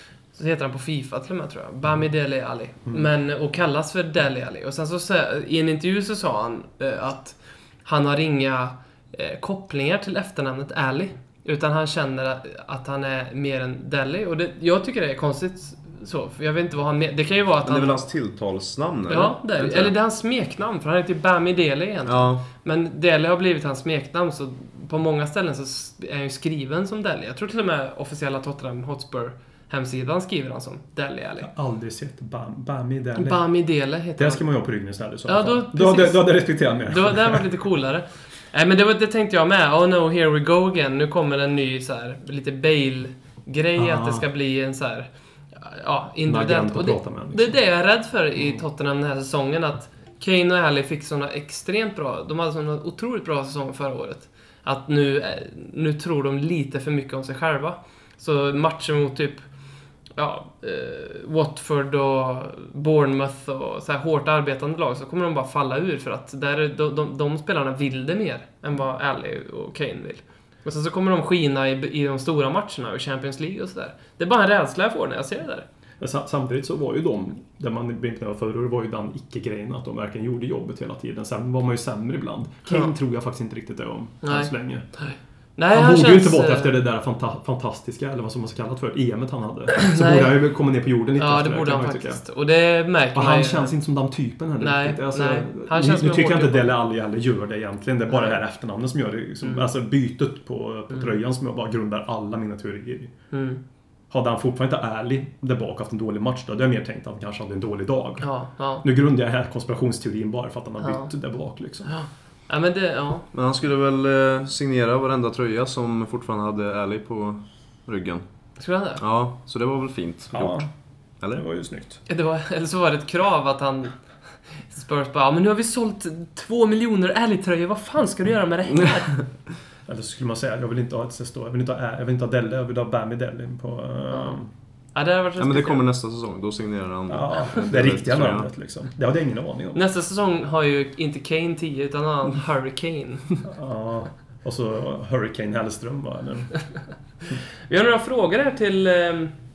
Så heter han på Fifa till och med tror jag. Bami Mm. Dele Ali. Men, och kallas för Dele Ali. Och sen så sä- i en intervju så sa han eh, att han har inga eh, kopplingar till efternamnet Ali. Utan han känner att, att han är mer än Deli. Och det, jag tycker det är konstigt så. För jag vet inte vad han men- Det kan ju vara att Men det är han... väl hans tilltalsnamn? eller? Ja, Är Dele. inte Eller det är hans smeknamn. För han heter ju Bami Dele egentligen. Ja, Men Dele har blivit hans smeknamn, så på många ställen så s- är han ju skriven som Dele. Jag tror till och med officiella Tottenham Hotspur-hemsidan skriver han som Dele Alli. Jag har aldrig sett Bam, Bami där. Bami Dele heter Det han. ska man ju ha på ryggen istället. så. Ja, då- då, hade- precis. då hade jag respekterat mer. Det var, det här var lite coolare. Nej, men det, var, det tänkte jag med. Oh no, here we go again. Nu kommer en ny så här, lite Bale-grej. Ah. Att det ska bli en så här... Ja, individuellt. agent Och att det, prata med, liksom. det är det jag är rädd för i Tottenham den här säsongen. Att Kane och Alli fick såna extremt bra... De hade såna otroligt bra säsong förra året. Att nu, eh, nu tror de lite för mycket om sig själva. Så matcher mot typ ja, eh, Watford och Bournemouth och så här hårt arbetande lag så kommer de bara falla ur för att där, är- de, de, de spelarna vill det mer än vad Alley och Kane vill. Och sen så kommer de skina i, i de stora matcherna och Champions League och sådär. Det är bara en rädsla jag får när jag ser det där. Men sam- Samtidigt så var ju de, där man blinkade förr, var ju den icke-grejen att de verkligen gjorde jobbet hela tiden. Sen var man ju sämre ibland. Kane Ja. tror jag faktiskt inte riktigt det om, Nej. än så länge. Nej, Han borde ju känns, inte varit eh, efter det där fanta- fantastiska, eller vad som man ska kalla det för, EMet han hade. Så Nej. borde han ju komma ner på jorden lite Ja, efter det borde kan han man ju tycka. faktiskt. Och det märker Och man han ju. känns inte som den typen heller Nej, riktigt. Alltså, nej. Han nu- känns som nu en tycker jag inte hårdjobbare. Dele Alli heller gör det egentligen. Det är bara Nej. Mm. det här efternamnet som gör det. Liksom, Alltså bytet på, på tröjan som jag bara grundar alla mina teorier i. Mm. Hade han fortfarande inte ärlig där bak haft en dålig match då hade jag mer tänkt att han kanske hade en dålig dag. Ja, ja. Nu grundar jag den här konspirationsteorin bara för att han har Ja. bytt där bak liksom. Ja, men det, ja. men han skulle väl eh, signera varenda tröja som fortfarande hade Ally på ryggen. Skulle han det? Ja, så det var väl fint Ja, gjort. det Eller? var ju snyggt. Det var, eller så var det ett krav att han... Spurs bara, "Ja, men nu har vi sålt två miljoner Ally-tröjor, vad fan ska du göra med det här? Eller så skulle man säga, jag vill inte ha ett Sesto, jag vill inte ha, Ä- jag vill inte ha Delle, jag vill ha Bami Delle på... Ja. Ja, det hade varit Ja, men det speciellt. kommer nästa säsong, då signerar han. Ja, det Delle, riktiga tror jag. namnet liksom. Det hade jag ingen aning om. Nästa säsong har ju inte Kane 10, utan han Hurricane. Ja, och så Hurricane Hellström va? Eller? Vi har några frågor här till eh,